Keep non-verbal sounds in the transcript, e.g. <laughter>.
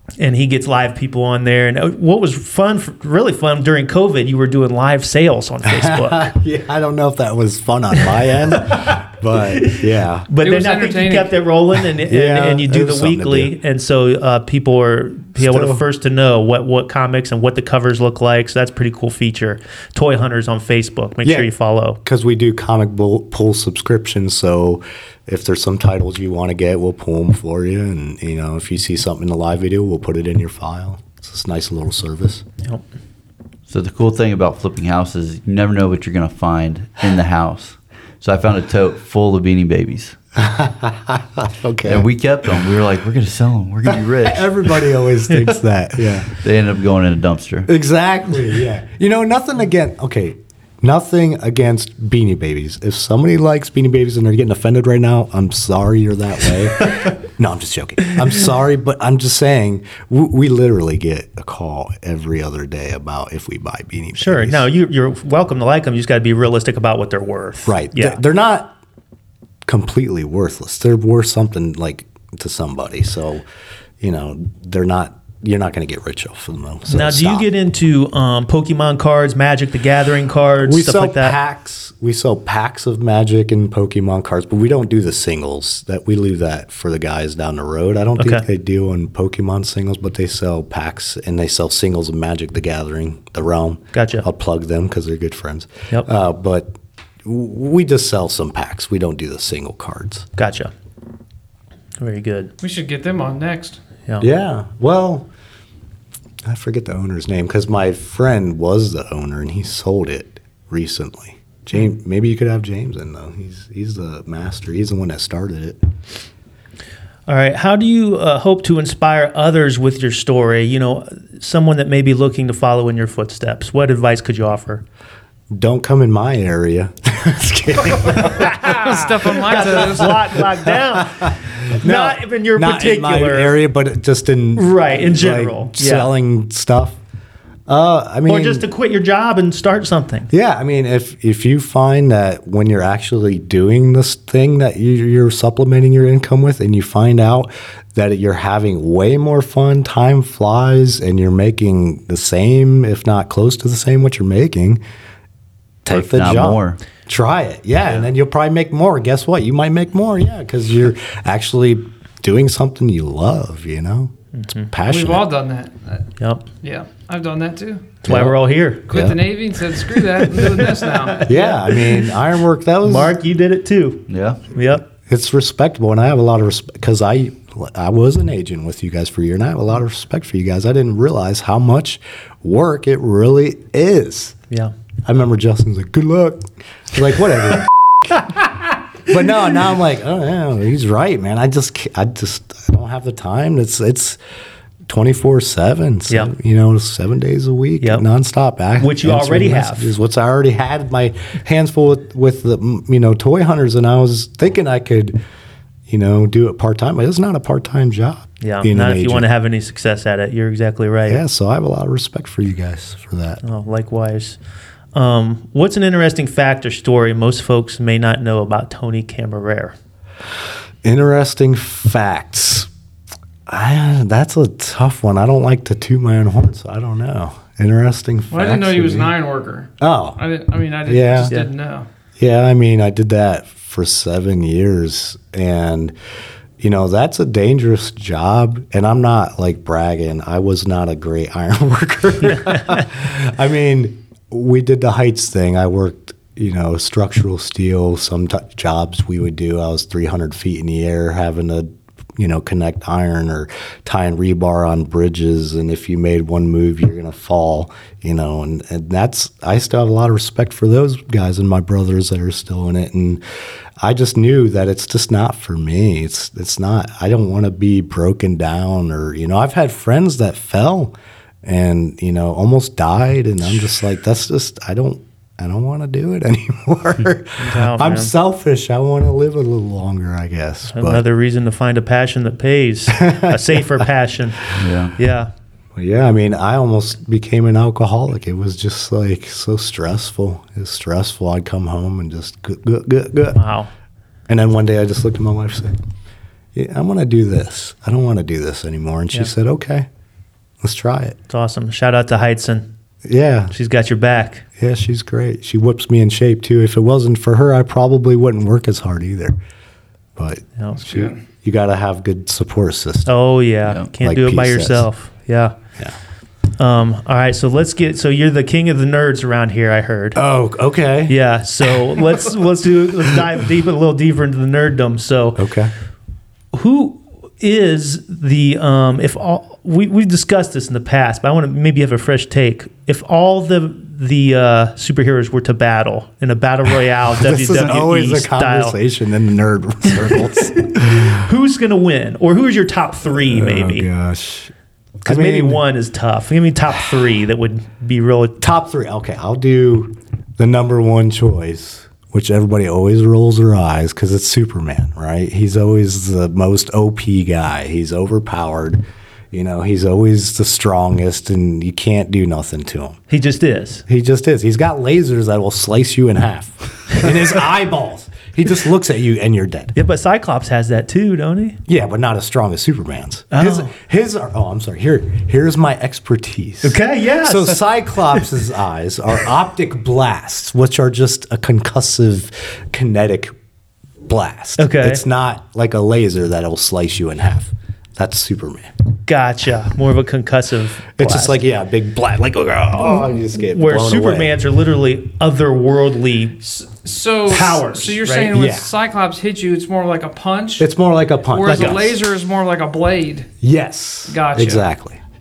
and he gets live people on there. And uh, what was fun, really fun during COVID, you were doing live sales on <laughs> Facebook. <laughs> Yeah, I don't know if that was fun on my <laughs> end, but yeah. But It then was I think you entertaining. kept it rolling, <laughs> and and, Yeah, and you do it the was something to weekly, and so uh, people are be able to Still- first to know what what comics and what the covers look like. So that's a pretty cool feature. Toy hunters on Facebook. Make Yeah. sure you follow. Because we do comic bo- pull subscriptions, so if there's some titles you want to get, we'll pull them for you. And, you know, if you see something in the live video, we'll put it in your file. It's just a nice little service. Yep. So the cool thing about flipping houses, you never know what you're gonna find in the house. So I found a tote full of Beanie Babies, Okay. and we kept them. We were like, we're gonna sell them. We're gonna be <laughs> rich. Everybody always thinks that, yeah. They ended up going in a <laughs> dumpster. Exactly. Yeah. You know, nothing against. Okay, nothing against Beanie Babies. If somebody likes Beanie Babies and they're getting offended right now, I'm sorry you're that way. no, I'm just joking. I'm sorry, but I'm just saying we, we literally get a call every other day about if we buy Beanie Babies. Sure. No, you, you're welcome to like them. You just got to be realistic about what they're worth. Right. Yeah. They're, they're not completely worthless. They're worth something like to somebody. So, you know, they're not. You're not going to get rich off of them. So now, do stop. you get into um, Pokemon cards, Magic the Gathering cards, we stuff sell like that? packs. We sell packs of Magic and Pokemon cards, but we don't do the singles. That we leave that for the guys down the road. I don't Okay. think they do on Pokemon singles, but they sell packs and they sell singles of Magic: The Gathering, The Realm. Gotcha. I'll plug them because they're good friends. Yep. Uh, but w- we just sell some packs. We don't do the single cards. Gotcha. Very good. We should get them on next. Yeah. Well, I forget the owner's name because my friend was the owner and he sold it recently. James, Hmm. maybe you could have James in though. He's he's the master. He's the one that started it. All right. How do you uh, hope to inspire others with your story? You know, someone that may be looking to follow in your footsteps. What advice could you offer? Don't come in my area. <laughs> <laughs> Just kidding. Stuff on my toes. Lock, lock <laughs> down. not even your Not in my particular area, but just in Right, in general. Yeah. selling stuff. Uh, I mean, or just to quit your job and start something. Yeah, I mean, if if you find that when you're actually doing this thing that you, you're supplementing your income with, and you find out that you're having way more fun, time flies, and you're making the same, if not close to the same, what you're making, take If the not job. more. Try it, yeah, and then you'll probably make more. Guess what? You might make more, yeah, because you're actually doing something you love. You know, it's Mm-hmm. passionate. We've all done that. Uh, Yep. Yeah, I've done that too. That's why we're all here. Quit Yeah. the Navy and said, screw that. I'm doing this now. <laughs> yeah, I mean, ironwork. That was Mark, you did it too. Yeah. Yep. it's respectable and i have a lot of respect because i i was an agent with you guys for a year and i have a lot of respect for you guys i didn't realize how much work it really is Yeah. i remember justin's like good luck I was like <laughs> whatever but no now i'm like oh yeah he's right man i just ca- i just i don't have the time it's it's 24 7 so, Yeah. you know seven days a week Yep. nonstop I- Which you answering already have. messages, which i already had my hands full with, with the mm, you know toy hunters and i was thinking i could you know do it part-time but it's not a part-time job Yeah. being Not an if you want to agent. have any success at it. You're exactly right. yeah so i have a lot of respect for you guys for that Oh, likewise. Um, what's an interesting fact or story most folks may not know about Tony Camerare? Interesting facts. I, that's a tough one. I don't like to toot my own horn, so I don't know. Interesting facts. Well, I didn't know he would was be- an iron worker. Oh, I, didn't, I mean, I didn't, Yeah. just Yeah. didn't know. yeah. I mean, I did that for seven years, and you know that's a dangerous job. And I'm not like bragging. I was not a great <laughs> iron worker. <laughs> I mean, we did the heights thing. I worked, you know, structural steel. Some t- jobs we would do. I was 300 feet in the air, having to, you know, connect iron or tie in rebar on bridges. And if you made one move, you're gonna fall. You know, and and that's I still have a lot of respect for those guys and my brothers that are still in it. And I just knew that it's just not for me. It's it's not. I don't want to be broken down or you know. I've had friends that fell and you know almost died and i'm just like that's just i don't i don't want to do it <laughs> anymore <laughs> i'm man. selfish i want to live a little longer i guess but, Another reason to find a passion that pays, <laughs> a safer passion. Yeah. Yeah. but yeah i mean i almost became an alcoholic it was just like so stressful it was stressful i'd come home and just good good good good Wow. and then one day i just looked at my wife and said yeah, i want to do this i don't want to do this anymore and she Yeah. said okay let's try it It's awesome. Shout out to Heidson. yeah She's got your back. Yeah, she's great. She whips me in shape too. If it wasn't for her, I probably wouldn't work as hard either. But Yeah. she, you got to have good support system. Oh yeah, Yeah. can't Like do it by P says. yourself. Yeah. Yeah. Um, all right, so let's get. So you're the king of the nerds around here. I heard. Oh, okay. yeah. So <laughs> let's let's do let's dive deep a little deeper into the nerddom. So Okay. who is the um if all we we've discussed this in the past, but I want to maybe have a fresh take. If all the the uh, superheroes were to battle in a battle <laughs> royale WWE This is always a E style. conversation in <laughs> the nerd circles. Who's gonna win, or who's your top three? Maybe Oh, gosh. Because I maybe mean, one is tough. Give me top three that would be real. Top three. Okay. I'll do the number one choice, which everybody always rolls their eyes because it's Superman, right? He's always the most OP guy. He's overpowered. You know, he's always the strongest, and you can't do nothing to him. He just is. He just is. He's got lasers that will slice you <laughs> in half in his eyeballs. He just looks at you and you're dead. Yeah, but Cyclops has that too, don't he? Yeah, but not as strong as Superman's. His, his are, oh, I'm sorry. Here, here's my expertise. Okay, yes. So Cyclops' <laughs> eyes are optic blasts, which are just a concussive kinetic blast. Okay. It's not like a laser that'll slice you in half. That's Superman. Gotcha. More of a concussive. It's just blast. like, yeah, a big blast. Like, oh, you just get where blown away. Superman's are literally otherworldly. So, Powers, so you're right? saying when Yeah. Cyclops hits you, it's more like a punch? It's more like a punch. whereas like a laser is more like a blade. Yes. Gotcha. Exactly.